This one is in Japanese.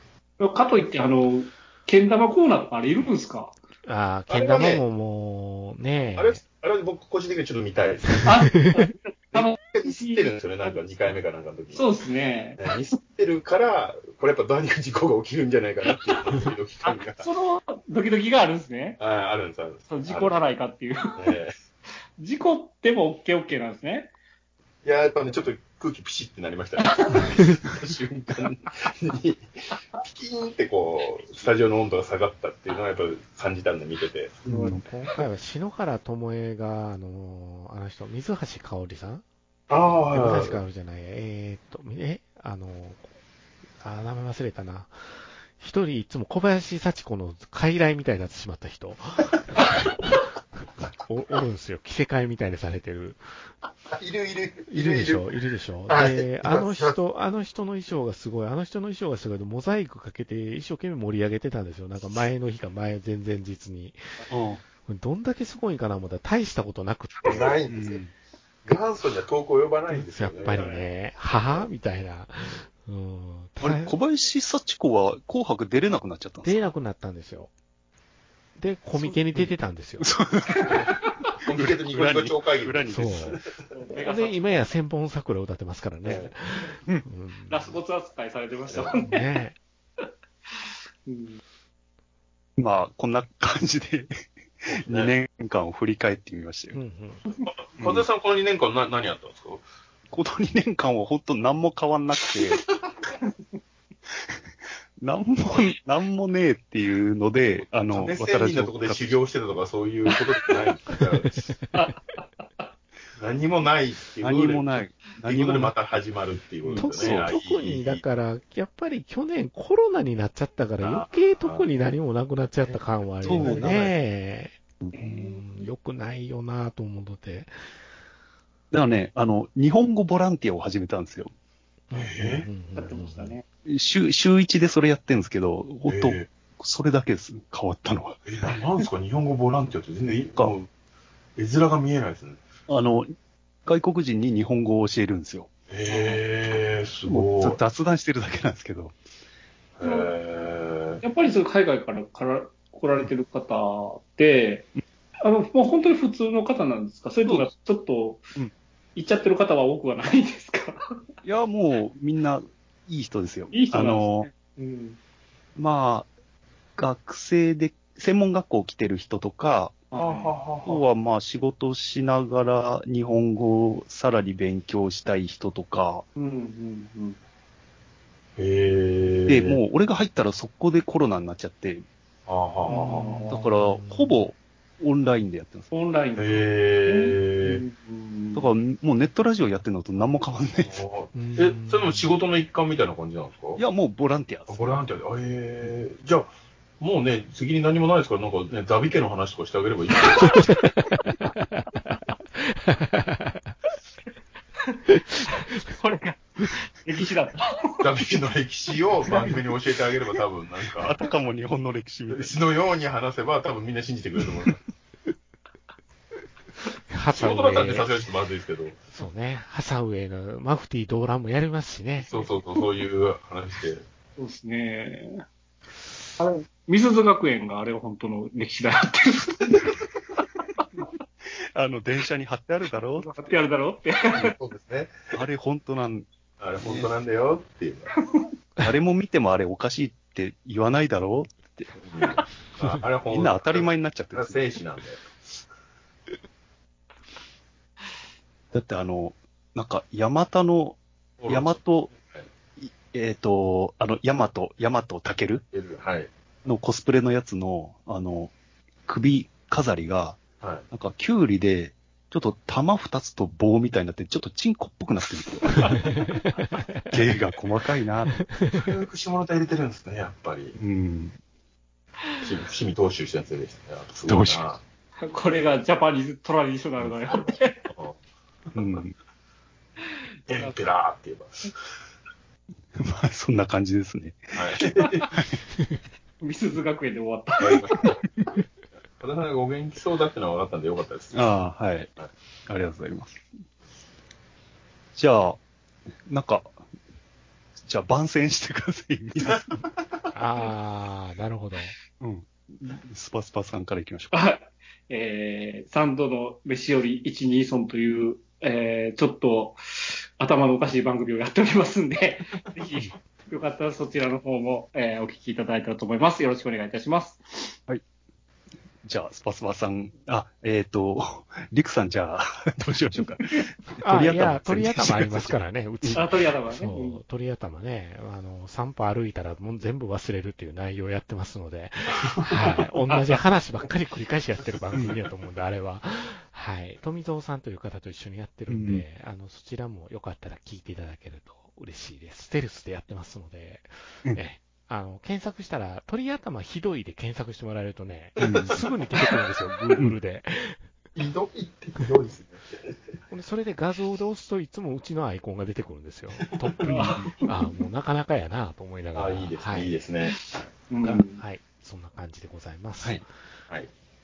うん。かといって、あの、けん玉コーナーとかあれいるんですかああ、あけれんはね玉ももうね、あれ、あれ僕個人的にちょっと見たいです。あ、 あの、ミスってるんですよね、なんか2回目かなんかの時に。そうですね。ねミスってるから、これやっぱ何か事故が起きるんじゃないかなっていうドキドキあ感 が、そのドキドキがあるんですね。ああるんです、あるんです。そう事故らないかっていう。ええ事故っても OKOK なんですね。いや、やっぱね、ちょっと空気ピシってなりました ね。瞬間に、ピキーンってこう、スタジオの温度が下がったっていうのはやっぱ感じたんで見てて。今回は篠原ともえが、あのー、あの人、水橋かおりさんああ水橋かおりじゃない、えー、っと、え、あのー、あー、名前忘れたな。一人いつも小林幸子の傀儡みたいになってしまった 人。おおるんすよ。着せ替えみたいにされてる。いるいる。いるでしょ、いるでしょ。はいで、あの人、あの人の衣装がすごい、あの人の衣装がすごい、モザイクかけて一生懸命盛り上げてたんですよ。なんか前の日か前、前々日に。どんだけすごいんかな思ったら大したことなくって。ないんですよ。元祖には遠く及ばないんですやよっね。ぱり。ね、母みたいな。うん。あれ、小林幸子は紅白出れなくなっちゃったんです出かなくなったんですよ。で、コミケに出てたんですよ。コンピューターニコニコ超会議。裏にそうで。す。で、今や千本桜歌ってますからね。うんラスボス扱いされてましたもんね。ねうんまあ、こんな感じで、2年間を振り返ってみましたうんよ。うん小田さん、この2年間な何やったんですかこの2年間は本当何も変わんなくて、 何も、何もねえっていうので、あの、亀渡仙ら人じのとこで修行してたとかそういうことじゃないんで すよ何もないっていうことで何もない。ってい何うこもとでまない。た始まるっていうことです特ね。にあ、特に、だら。から、やっぱり去年コロナになっちゃったから、余計特に何もなくなっちゃった感はあるよそうね。ねよくないよなぁと思ってて。だからね、あの、日本語ボランティアを始めたんですよ。えやってましたね。週、週1でそれやってるんですけど、本当、えそれだけです、変わったのは。え、ななんですか、日本語ボランティアって全然いいかもう絵面が見えないですね。あの、外国人に日本語を教えるんですよ。へえー、すもごういちょっと。雑談してるだけなんですけど。へーやっぱりそういう海外からから来られてる方って、あの、もう本当に普通の方なんですかそれともちょっとうん、行っちゃってる方は多くはないんですかいや、もうみんないい人ですよ。いい人あなんですのね、。うん。まあ、学生で、専門学校来てる人とか、あはあははとはまあ仕事をしながら日本語をさらに勉強したい人とか、うんうんうん。へーで、もう俺が入ったら速攻でコロナになっちゃって、あははは。あーだからほぼオンラインでやってます。オンラインで。へーだからもうネットラジオやってるのと何も変わんないです。え、それでも仕事の一環みたいな感じなんですかいや、もうボランティアです。ボランティアで、あえー、じゃあ、もうね、次に何もないですから、なんかね、ザビ家の話とかしてあげ ればいい。これ が、歴史だった。ザビ家の歴史を番組に教えてあげれば、多分なんあか、たかも日本の歴史みたいな。詩のように話せば、多分みんな信じてくれると思う。 ハ仕サウ事だったらね、さェイせ。るとまずいですけど、そうね。ハサウェイのマフティー動乱もやりますしね。そうそうそう、そういう話で。そうですね。あれ、美鈴学園があれは本当の歴史だよってあの、電車に貼ってあるだろ分かってやるだろうって。そうですね。あれ本当なん、あれ、本当なんだよっていう。誰も見てもあれおかしいって言わないだろああれ、みんな当たり前になっちゃってるんですよ精子なんだよ。だってあの、なんか、ヤマタの、ヤマト、いえっ、と、あの、ヤマト、ヤマトタケルはい。のコスプレのやつの、あの、首飾りが、はい。なんか、キュウリで、ちょっと玉二つと棒みたいになって、ちょっとチンコっぽくなってる んですよ。芸が細かいな。 よく下ネタ入れてるんですね、やっぱり。うん。伏見伏見投手したやつでしたね。あとす投ごい手な。これがジャパニーズトラディショナルだよ。うん。エンペラーって言えば。まあ、そんな感じですね。はい。美鈴学園で終わった。和田さんがお元気そうだってのは分かったんでよかったです。ああ、はい。ありがとうございます。じゃあ、なんか、じゃあ番宣してください。皆さんああ、なるほど。 うん。スパスパさんからいきましょうか。はい。えー、三度の飯より一二尊という、えー、ちょっと頭のおかしい番組をやっておりますん で、ぜひ、よかったらそちらの方も、えー、お聞きいただいたらと思います。よろしくお願いいたします。じゃあ、スパスパさん、あ、えっ、と、リクさん、じゃあ、 どうしましょうか。あ鳥い頭や、鳥頭ありますからね、うち。あ、鳥頭ね。うんそう、鳥頭ね、あの、散歩歩いたらもう全部忘れるっていう内容をやってますので、はい。同じ話ばっかり繰り返しやってる番組だと思うんで、あれは。はい。富蔵さんという方と一緒にやってるんで、あの、そちらもよかったら聞いていただけると嬉しいです。ステルスでやってますので、うんえ、あの、検索したら、鳥頭ひどいで検索してもらえるとね、すぐに出てくるんですよ、Google で。ひどいってひどいですね。これそれで画像で押すといつもうちのアイコンが出てくるんですよ。トップに。ああ、もうなかなかやなと思いながあら。いいですはね。い。いいですね。うんはい。そんな感じでございます。はいはい。